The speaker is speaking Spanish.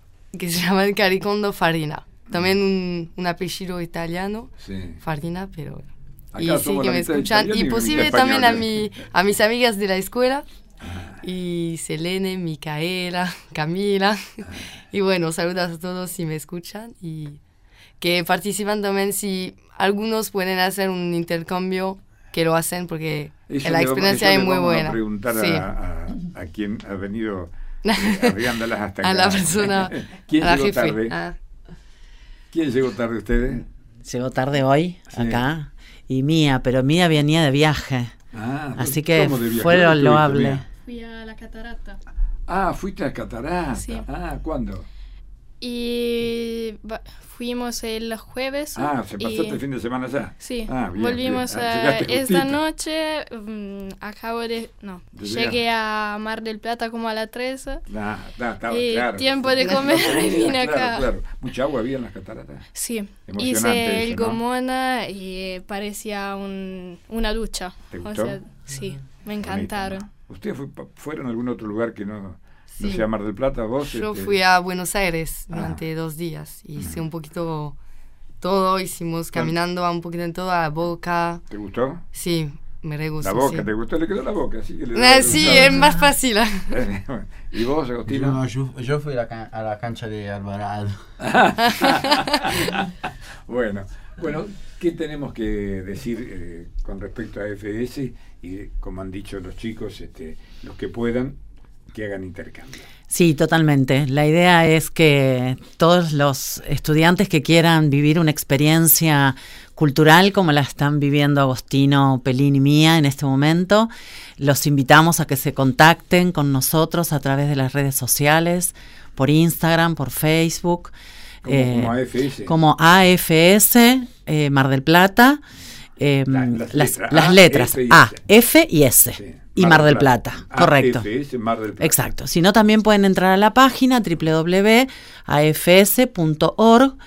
que se llaman Caricondo Farina. También un, un apellido italiano, Sí. Farina, pero... Acá Y sí, somos que la me mitad escuchan. italiana Y mitad posible también a, mi, española. a mis amigas de la escuela. Ah. Y Selene, Micaela, Camila. Ah. Y bueno, saludos a todos si me escuchan. Y que participan también si algunos pueden hacer un intercambio, que lo hacen porque Eso la le vamos- experiencia eso es le muy vamos buena. A preguntar Sí. a, a- a quien ha venido eh, arriándolas hasta acá. A la persona, ¿Quién a la llegó jefe. tarde? Ah. ¿Quién llegó tarde ustedes? Llegó tarde hoy Sí. acá y Mía, pero Mía venía de viaje, Ah, así ¿cómo que de viaje? fue ¿Dónde estuviste, loable. mira? Fui a la catarata. Ah, fuiste a Catarata. Sí. Ah, ¿cuándo? Y va- fuimos el jueves. Ah, se pasó y- el fin de semana allá. Sí, Ah, bien, volvimos bien. Ah, a- llegaste esta justito. noche. mm, acabo de. No, De llegué a Mar del Plata como a las 3. Ah, está, estaba Eh, claro. tiempo de comer, Sí, vine claro, acá. Claro. Mucha agua había en las cataratas. Sí, Emocionante hice el eso, ¿no? gomona y parecía un- una ducha. ¿Te O gustó? sea, sí, me encantaron. Bonito, ¿no? ¿Ustedes fue- pa- fueron a algún otro lugar que no, no Sí. sea Mar del Plata? ¿Vos? Yo este, fui a Buenos Aires Ah. durante dos días. Hice un poquito todo, hicimos caminando a un poquito en toda boca. ¿Te gustó? Sí, me re gustó. La boca, sí. ¿te gustó? Le quedó la boca, así que le Ah, Eh, sí, es más fácil. ¿Y vos, Yo, Agostino? no, yo- yo fui a la, can- a la cancha de Alvarado. Bueno, bueno, ¿qué tenemos que decir eh, con respecto a FS? Y como han dicho los chicos, este, los que puedan, que hagan intercambio. Sí, totalmente. La idea es que todos los estudiantes que quieran vivir una experiencia cultural como la están viviendo Agostino, Pelín y Mía en este momento, los invitamos a que se contacten con nosotros a través de las redes sociales, por Instagram, por Facebook. Como, eh, como AFS. como AFS, eh, Mar del Plata, eh, La- las, las letras, A, las letras F y A, S. F y S. Sí, Y Mar del Plata, Ah, correcto. AFS, Mar del Plata. Exacto. Si no, también pueden entrar a la página www.afs.org